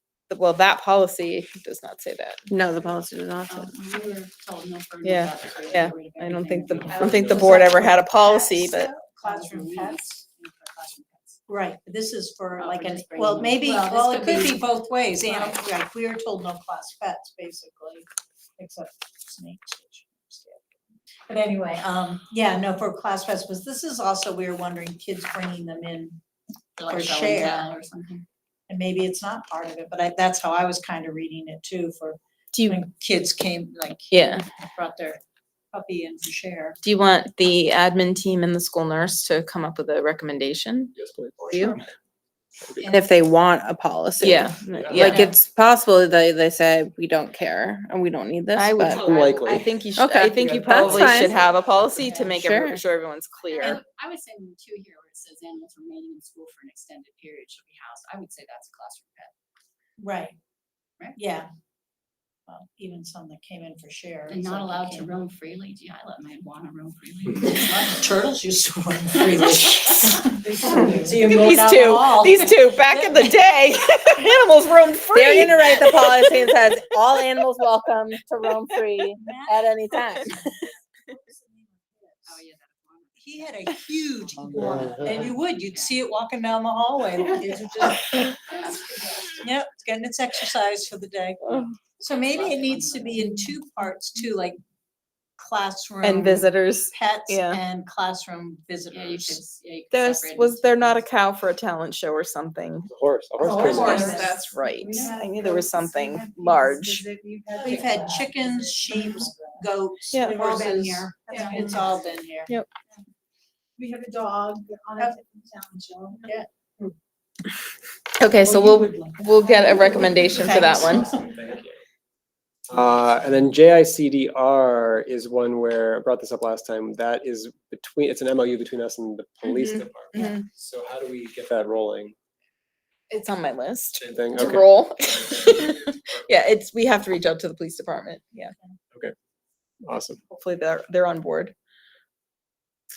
Th- Well, that policy does not say that. no, the policy does not. say Um, when We were told no. friends with Yeah, others, we had to yeah. get rid of I don't think the, everything. I don't think the board ever had a policy, but Classroom pets, Yeah, for classroom pets. Mm-hmm. right, but this is for Oh, like we're an, just bringing well, them. maybe, Well, this well, it could could be- be both ways, and, Right. like, we are told no class pets, basically, except snakes. which we understand. But anyway, um, yeah, no, for class pets, but this is also, we were wondering, kids bringing them in, Like For show and tell share. Or something. and maybe it's not part of it, but I, that's how I was kind of reading it too, for do you, when kids came, like, yeah, brought their puppy in to share. do you want the admin team and the school nurse to come up with a recommendation? Yes, please. You? And if they want a policy. Yeah, Yeah. yeah. Like it's possible that they, they say, we don't care and we don't need this, I would, but. I would- I Unlikely. think you should, I Okay. think you Yeah, that's probably should fine. have a policy to Yeah. make every- Sure. sure everyone's And clear. I would say number two here where it says animals remaining in school for an extended period should be housed. I would say that's a classroom pet. Right. Right? Yeah. Well, even some that came in for share. And not some that allowed to came- roam freely. Gee, I let mine wanna roam freely. Turtles used to run freely. Oh, So you Look mowed at down these the two, hall. these two, back in the day, animals roamed free. They're gonna write the policy and says, all animals welcome to roam free at any time. Oh, yeah. that's one. He had a huge iguana, and you would, you'd see it walking down the hallway. the kids would just- Yep, it's getting its exercise for the day. So maybe it needs to be in two parts too, like classroom. And visitors. Pets yeah. and classroom Yeah, you could, visitors. yeah, you could There's, separate it was into there not a groups. cow for a talent show or something? Horse, a Oh, horse. horse. crazy. That's right. Yeah, I knew there was goats, we something had these large. visit- we've had We've chickens. had chickens, sheep, goats, Yeah. horses. They've all been here. Yeah, Yeah. It's all been here. We have a dog on a Yep. different town show. Okay, so we'll, would like we'll get a recommendation for that one. Thanks. Uh, and then JICDR is one where, I brought this up last time, that is between, it's an MOU between us and the police Mhm, department. So how do we get that rolling? It's on my list Same thing, to okay. roll. Yeah, it's, we have to reach out to the police department. Yeah, Awesome. hopefully they're, they're on board.